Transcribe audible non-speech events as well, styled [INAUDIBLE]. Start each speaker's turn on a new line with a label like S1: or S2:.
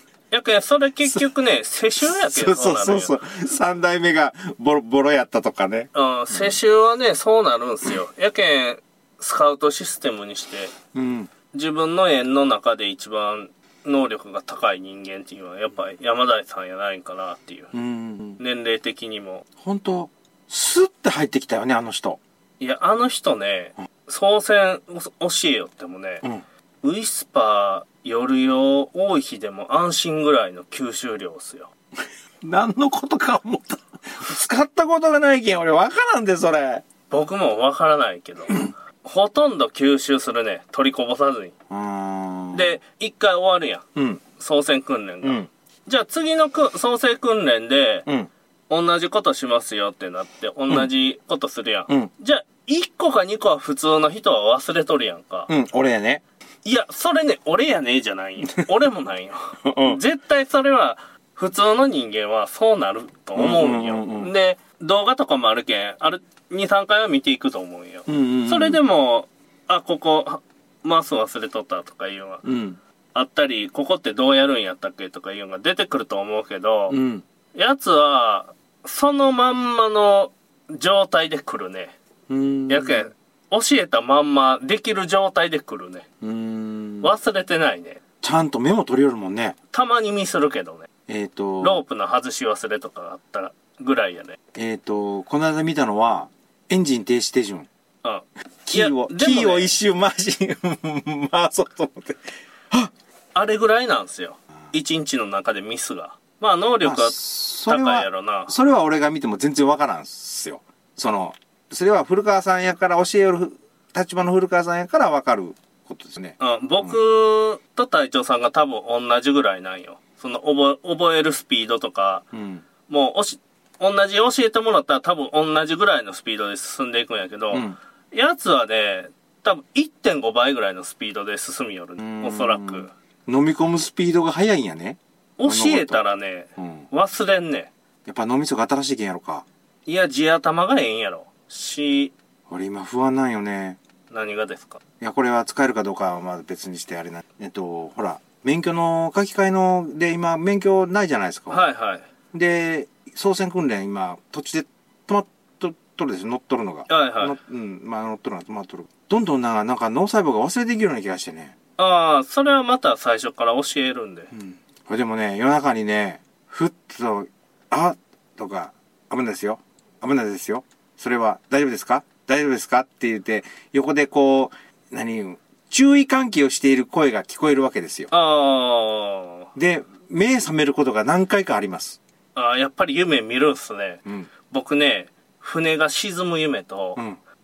S1: やけん、それ結局ね、世襲やけ
S2: そ
S1: ん
S2: う
S1: そ
S2: そうう
S1: なるん
S2: そ
S1: よ。
S2: うそう3代目がボロボロやったとかね
S1: うん、世襲はね、そうなるんすよ。やけん、スカウトシステムにして、
S2: うん
S1: 自分の縁の中で一番能力が高い人間っていうのは、やっぱ山田さんやないんかなっていう。
S2: うん
S1: 年齢的にも。
S2: 本当スッて入ってきたよねあの人
S1: いや、あの人ね、操船教えよってもね、
S2: うん
S1: ウィスパー夜用多い日でも安心ぐらいの吸収量っすよ。
S2: 何のことか思った。使ったことがないけん、俺わからんで、それ。
S1: 僕もわからないけど、ほとんど吸収するね。取りこぼさずに。
S2: うん、
S1: で、一回終わるやん。
S2: うん、
S1: 操船訓練が。
S2: うん、
S1: じゃあ次のく操船訓練で、
S2: うん、
S1: 同じことしますよってなって、同じことするやん。
S2: うん
S1: じゃあ、1個か2個は普通の人は忘れとるやんか。
S2: うん、俺やね。
S1: いや、それね、俺やねじゃないよ。俺もないよ。
S2: うん
S1: 絶対それは普通の人間はそうなると思うんよ、
S2: うんうんうんうん
S1: で動画とかもあるけんある23回は見ていくと思うんよ、
S2: うん、うん。
S1: それで、もあここマウス忘れとったとかいうのが
S2: うん、
S1: あったりここってどうやるんやったっけとかいうのが出てくると思うけど、
S2: うん。
S1: やつはそのまんまの状態で来るね
S2: うん。
S1: やけん、教えたまんまできる状態で来るね
S2: うん。
S1: 忘れてないね
S2: ちゃんとメモ取り寄るもんね。
S1: たまにミスるけどね
S2: えっ、
S1: ロー
S2: と、
S1: プの外し忘れとかあったらぐらいやね
S2: えっ、と、この間見たのは、エンジン停止手順。
S1: うん
S2: キ
S1: い
S2: ーを、
S1: やでもね
S2: キーを一周回し、 [LAUGHS] 回そうと思って。
S1: あれぐらいなんですよ一日の中でミスがまあ能力
S2: ま
S1: は
S2: あそれは
S1: 高いやろな
S2: それは俺が見ても全然わからんっすよ。その、それは古川さんやから教えよる立場の古川さんやからわかることですね。
S1: うん、僕と隊長さんが多分同じぐらいなんよその覚え、覚えるスピードとか、
S2: うん。
S1: もうおし、同じ教えてもらったら多分同じぐらいのスピードで進んでいくんやけど、
S2: うん。
S1: やつはね、多分1.5倍ぐらいのスピードで進みよる、
S2: ん
S1: おそらく。
S2: 飲み込むスピードが速いんやね。
S1: 教
S2: 事
S1: えたらね、
S2: うん。
S1: 忘れんね
S2: やっぱ脳みそが新しいけんやろか。
S1: ん。いや、地頭がええんやろ。し、
S2: 俺今不安なんよね。
S1: 何がですか
S2: いや、これは使えるかどうかはまあ別にしてあれな。えっと、ほら、免許の書き換えの、で今免許ないじゃないですか。
S1: はいはい。
S2: で、操船訓練今、土地で止まっと、とるですよ乗っとるのが。
S1: はいは
S2: の
S1: い。
S2: うん、まあ乗っとるのは止まっとる。どんどんな、なんか脳細胞が忘れていくような気がしてね。
S1: ああ、それはまた最初から教えるんで。
S2: うん。これでもね、夜中にね、ふっと、あとか、危ないですよ。危ないですよ。それは、大丈夫ですか大丈夫ですかって言って、横でこう、何、注意喚起をしている声が聞こえるわけですよ。
S1: あ
S2: で、目覚めることが何回かあります。
S1: あ、ああやっぱり夢見るんすね。
S2: うん。
S1: 僕ね、船が沈む夢と
S2: う、ん。